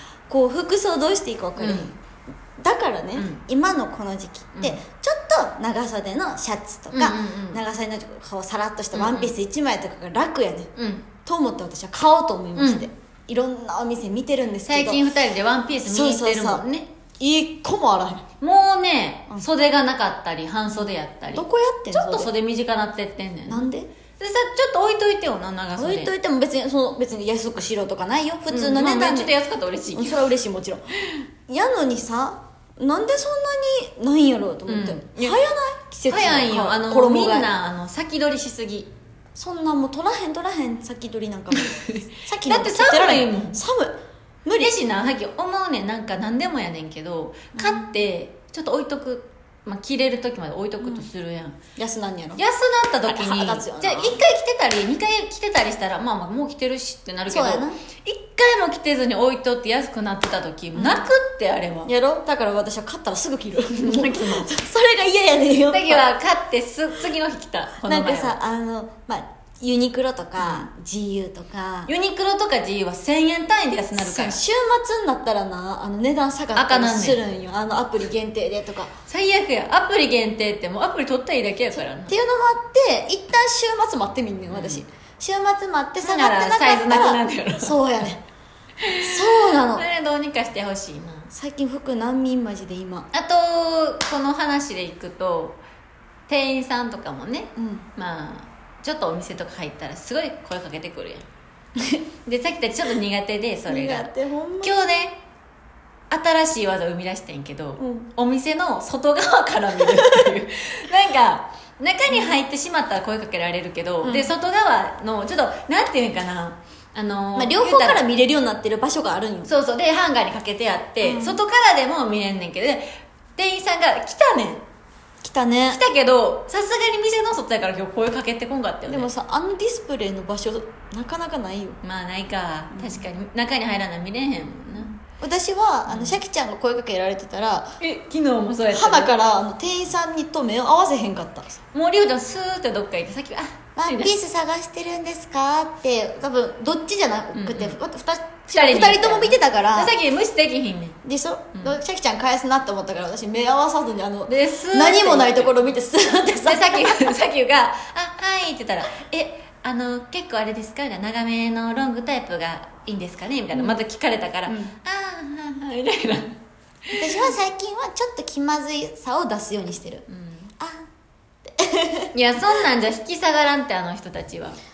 こう服装どうしていいか分からへん、だからね、うん今のこの時期って、うんちょっと長袖のシャツとか、うんうんうん長袖のこうさらっとしたワンピース1枚とかが楽やね、うんと思って私は買おうと思いまして、うんいろんなお店見てるんですけ最ど近二人でワンピース見に行ってるもんねいい子もあらへんもうね袖がなかったり半袖やったりちどょこやってんのっと袖短なってってんねんななんででさちょっと置いといてよな長袖置いといても別にその別に安くしろとかないよ普通のうんま値あ段ちょっとで、安かったら嬉しいけどそれは嬉しいもちろんやのにさなんでそんなにないんやろうと思って、うん早ない季節の早いんよあの衣みん替えなあの先取りしすぎそんなもう取らへん取らへん先取りなんか も先だって寒いもん寒い無理やしなさっき思うねんなんか何でもやねんけど買ってちょっと置いとく、まあ、着れる時まで置いとくとするやん、安なんやろ安なった時にあじれゃ腹あ立つ1よな回着てたり2回着てたりしたらまあまあもう着てるしってなるけど1そうや回なも着てずに置いとって安くなってた時、泣くってあれはやろだから私は買ったらすぐ 着る それが嫌やねんよ時は買ってす次の日着たこのな前んはかさあのまあユニクロとか、GU とかユニクロとか GU は1000円単位で安なるから週末になったらなあの値段下がった赤りなんねんするんよあのアプリ限定でとかっ最悪やアプリ限定ってもうアプリ取ったらいいだけやからなていうのもあって一旦週末待ってみんねん私、週末待って下がってなかっただからサイズなくなるやろそうやねんそうなそのれどうにかしてほしいな最近服難民マジで今あとこの話でいくと店員さんとかもねうんまあちょっとお店とか入ったらすごい声かけてくるやん でさっきたちちょっと苦手でそれ苦が手ほんま今日ね新しい技を生み出してんけど、んお店の外側から見るっていう なんか中に入ってしまったら声かけられるけど、うんで外側のちょっとなんていうんかなあのーまあ、両方言うかたら見れるようになってる場所があるんよそうそうでハンガーにかけてあって、うん外からでも見えんねんけどで店員さんが「来たねん」来たね来たけどさすがに店の外やから今日声かけてこんかったよねでもさあのディスプレイの場所なかなかないよまあないか確かに中に入らな見れへんもんな私はあのシャキちゃんが声かけられてたらえ昨日もそうやった花からあの店員さんにと目を合わせへんかったもうりおちゃんスーッてどっか行ってさっきあワンピース探してるんですかって多分どっちじゃなくて、うんうんふふた人に二人とも見てたからでさっき無視できひんねんでそ、うシャキちゃん返すなって思ったから私目合わさずにあのでスーッて何もないところ見てスーってでささっ きさっきが「あはい」って言ったら「えあの結構あれですか?」みたいな長めのロングタイプがいいんですかね?」みたいなまた聞かれたから「うんああはいはい」みたいな、私は最近はちょっと気まずいさを出すようにしてるあいやそんなんじゃ引き下がらんってあの人たちは